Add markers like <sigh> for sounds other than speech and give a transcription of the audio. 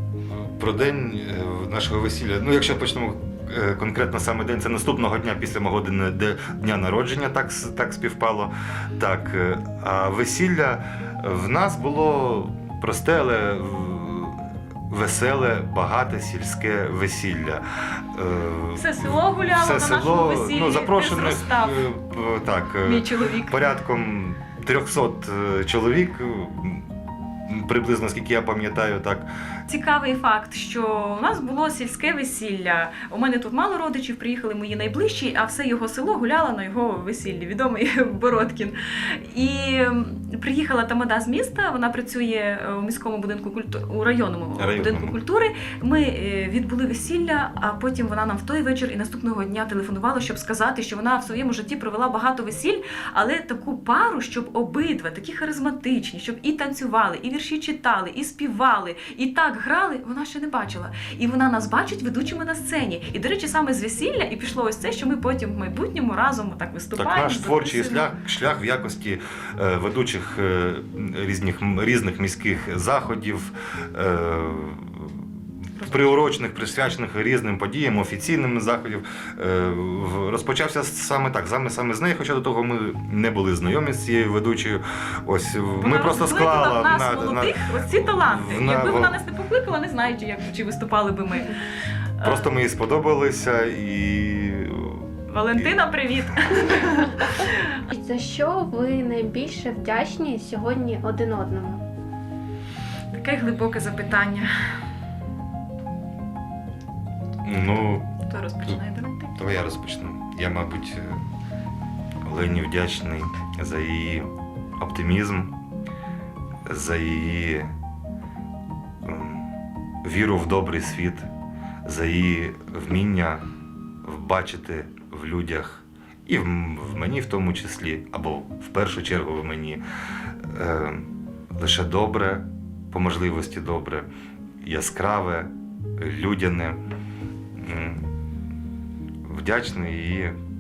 Про день е, нашого весілля. Ну, якщо почнемо конкретно саме день, це наступного дня після мого дня, народження, так, так співпало. Так, е, а весілля в нас було просте, але веселе, багате сільське весілля. Е, Все село гуляло все на нашому весіллі. ну, запрошених е, так, е, мій чоловік. порядком 300 е, чоловік, е, приблизно скільки я пам'ятаю, так. Цікавий факт, що у нас було сільське весілля. У мене тут мало родичів, приїхали мої найближчі, а все його село гуляло на його весіллі, відомий <laughs> Бородкін. І приїхала тамада з міста. Вона працює е, у міському будинку культури у районному Районному. будинку культури. Ми е, відбули весілля, а потім вона нам в той вечір і наступного дня телефонувала, щоб сказати, що вона в своєму житті провела багато весіль, але таку пару, щоб обидва такі харизматичні, щоб і танцювали, і вірші читали, і співали, і так грали, вона ще не бачила. І вона нас бачить ведучими на сцені. І, до речі, саме з весілля і пішло ось це, що ми потім в майбутньому разом так виступаємо. Так, наш творчий шлях, шлях в якості е, ведучих е, різних, різних міських заходів. Е, Приурочених, присвячених різним подіям, офіційним заходів, е, розпочався саме так, саме саме з неї, хоча до того ми не були знайомі з цією ведучою. Ось ми просто склала в нас на, на, ось ці таланти. на- Якби вона нас не покликала, не знаю, чи як чи виступали би ми. Просто ми їй сподобалися і Валентина, привіт! За що ви найбільше вдячні сьогодні один одному? Таке глибоке запитання. Ну, Хто розпочинає Валентин? Давай я розпочну. Я, мабуть, е, Олені вдячний за її оптимізм, за її ем, віру в добрий світ, за її вміння бачити в людях і в, в мені в тому числі, або в першу чергу в мені е, лише добре, по можливості добре, яскраве, людяне. Вдячний їй